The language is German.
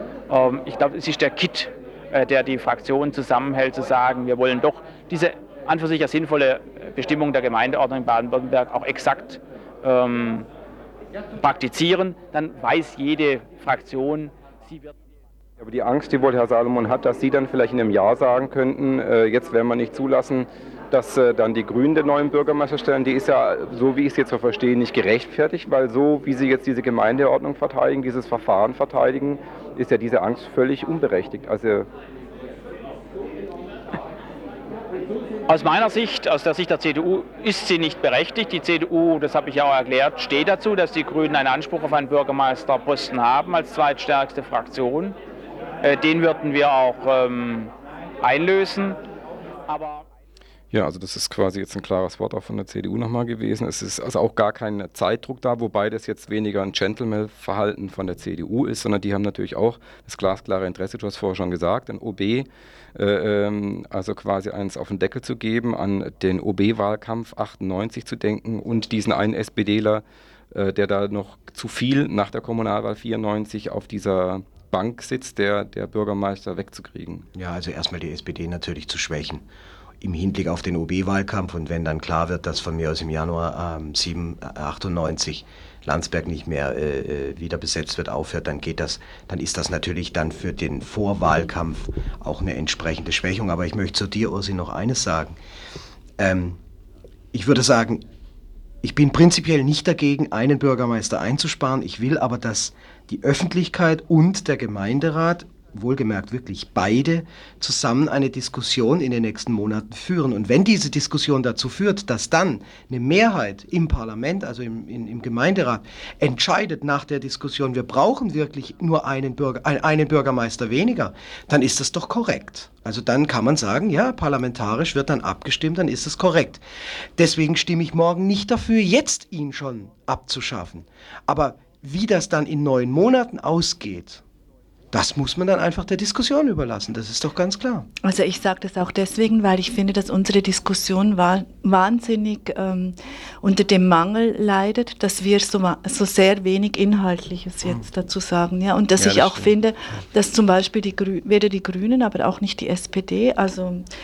Ähm, ich glaube, es ist der Kit, äh, der die Fraktion zusammenhält, zu sagen, wir wollen doch diese an für sich ja sinnvolle Bestimmung der Gemeindeordnung in Baden-Württemberg auch exakt ähm, praktizieren. Dann weiß jede Fraktion, sie wird aber die Angst, die wohl Herr Salomon hat, dass Sie dann vielleicht in einem Jahr sagen könnten, äh, jetzt werden wir nicht zulassen, dass äh, dann die Grünen den neuen Bürgermeister stellen, die ist ja, so wie ich es jetzt so verstehe, nicht gerechtfertigt, weil so wie Sie jetzt diese Gemeindeordnung verteidigen, dieses Verfahren verteidigen, ist ja diese Angst völlig unberechtigt. Also Aus meiner Sicht, aus der Sicht der CDU, ist sie nicht berechtigt. Die CDU, das habe ich ja auch erklärt, steht dazu, dass die Grünen einen Anspruch auf einen Bürgermeisterposten haben als zweitstärkste Fraktion. Äh, den würden wir auch ähm, einlösen. Aber ja, also das ist quasi jetzt ein klares Wort auch von der CDU nochmal gewesen. Es ist also auch gar kein Zeitdruck da, wobei das jetzt weniger ein Gentleman-Verhalten von der CDU ist, sondern die haben natürlich auch das glasklare Interesse, du hast vorher schon gesagt, ein OB, äh, ähm, also quasi eins auf den Deckel zu geben, an den OB-Wahlkampf 98 zu denken und diesen einen SPDler, äh, der da noch zu viel nach der Kommunalwahl 94 auf dieser Bank sitzt, der, der Bürgermeister wegzukriegen. Ja, also erstmal die SPD natürlich zu schwächen im Hinblick auf den OB-Wahlkampf und wenn dann klar wird, dass von mir aus im Januar ähm, 7, 98 Landsberg nicht mehr äh, äh, wieder besetzt wird, aufhört, dann geht das, dann ist das natürlich dann für den Vorwahlkampf auch eine entsprechende Schwächung. Aber ich möchte zu dir, Ursi, noch eines sagen. Ähm, ich würde sagen, ich bin prinzipiell nicht dagegen, einen Bürgermeister einzusparen. Ich will aber, dass die Öffentlichkeit und der Gemeinderat wohlgemerkt wirklich beide zusammen eine Diskussion in den nächsten Monaten führen. Und wenn diese Diskussion dazu führt, dass dann eine Mehrheit im Parlament, also im, in, im Gemeinderat, entscheidet nach der Diskussion, wir brauchen wirklich nur einen, Bürger, einen Bürgermeister weniger, dann ist das doch korrekt. Also dann kann man sagen, ja, parlamentarisch wird dann abgestimmt, dann ist es korrekt. Deswegen stimme ich morgen nicht dafür, jetzt ihn schon abzuschaffen. Aber wie das dann in neun Monaten ausgeht, das muss man dann einfach der Diskussion überlassen, das ist doch ganz klar. Also ich sage das auch deswegen, weil ich finde, dass unsere Diskussion war, wahnsinnig ähm, unter dem Mangel leidet, dass wir so, so sehr wenig Inhaltliches jetzt dazu sagen. Ja? Und dass ja, ich das auch stimmt. finde, dass zum Beispiel die weder die Grünen, aber auch nicht die SPD, also